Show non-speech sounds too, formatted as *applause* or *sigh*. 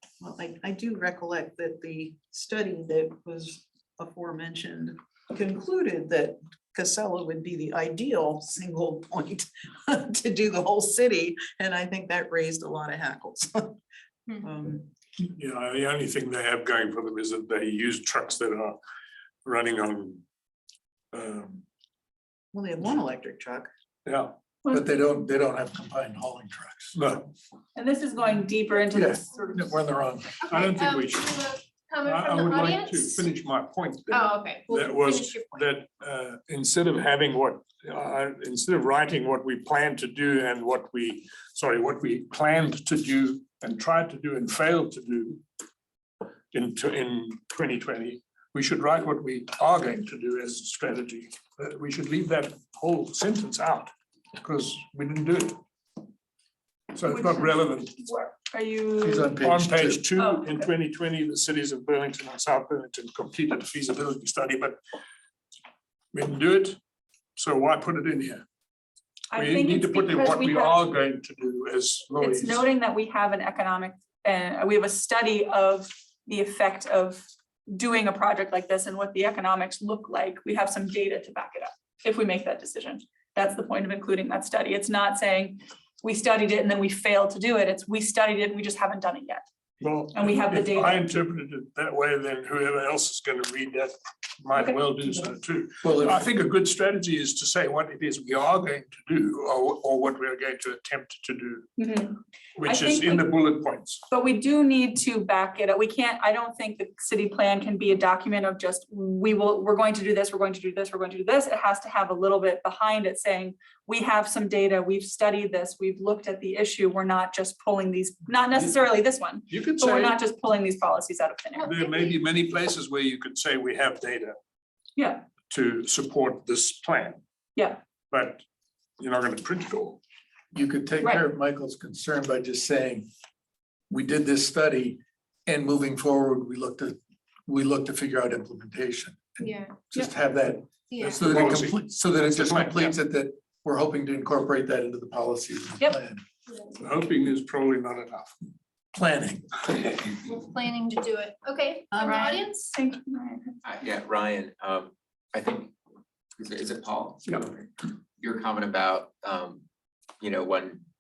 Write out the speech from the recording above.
Well, I, I do recollect that the study that was aforementioned concluded that Casella would be the ideal single point *laughs* to do the whole city, and I think that raised a lot of hackles. Um, You know, the only thing they have going for them is that they use trucks that are running on. um, Well, they had one electric truck. Yeah, But they don't, they don't have combined hauling trucks. no, And this is going deeper into Yeah. this sort No, of. We're in the wrong. I don't Okay, think um, we should. do you have a I Comment I from would the like to audience? finish my point. there. Oh, okay. well, That finish was, your point. that uh, instead of having what, uh, instead of writing what we plan to do and what we, sorry, what we planned to do and tried to do and failed to do in, tw- in twenty twenty, we should write what we are going to do as a strategy. But We should leave that whole sentence out because we didn't do it. So it's not relevant. Where- Are She's you, on On page two. page two, Oh, in okay. twenty twenty, the cities of Burlington and South Burlington completed a feasibility study, but we didn't do it, so why put it in here? I We think need it's to put in because what we we have, are going to do as it's Lori's. noting that we have an economic, uh, we have a study of the effect of doing a project like this and what the economics look like. We have some data to back it up if we make that decision. That's the point of including that study. It's not saying we studied it and then we failed to do it. It's we studied it, we just haven't done it yet. Well, and we have the if I data. interpreted it that way, then whoever else is going to read that Okay. might well do so too. Well, I if- think a good strategy is to say what it is we are going to do or, or what we are going to attempt to do, Mm-hmm. which is think in we- the bullet points. But we do need to back it up. We can't, I don't think the city plan can be a document of just, we will, we're going to do this, we're going to do this, we're going to do this. It has to have a little bit behind it saying, we have some data, we've studied this, we've looked at the issue. We're not just pulling these, not necessarily this one, You could but say. we're not just pulling these policies out of thin air. There may be many places where you could say we have data Yeah, to support this plan. Yeah. But you're not gonna print it all. you could take care of Michael's concern by just saying, we did this study and moving forward, we looked at, we looked to figure out implementation. Yeah, Just have that, yeah. so that it Policy. completes, so that it just Plan, yeah. completes it, that we're hoping to incorporate that into the policy. and the Yep. plan- Hoping is probably not enough. Planning. We're Planning to do it. Okay, All from the right. audience? thank you. Ryan. Uh, yeah, Ryan, um, I think, is it, is it Paul? Yeah. Your comment about, um, you know, when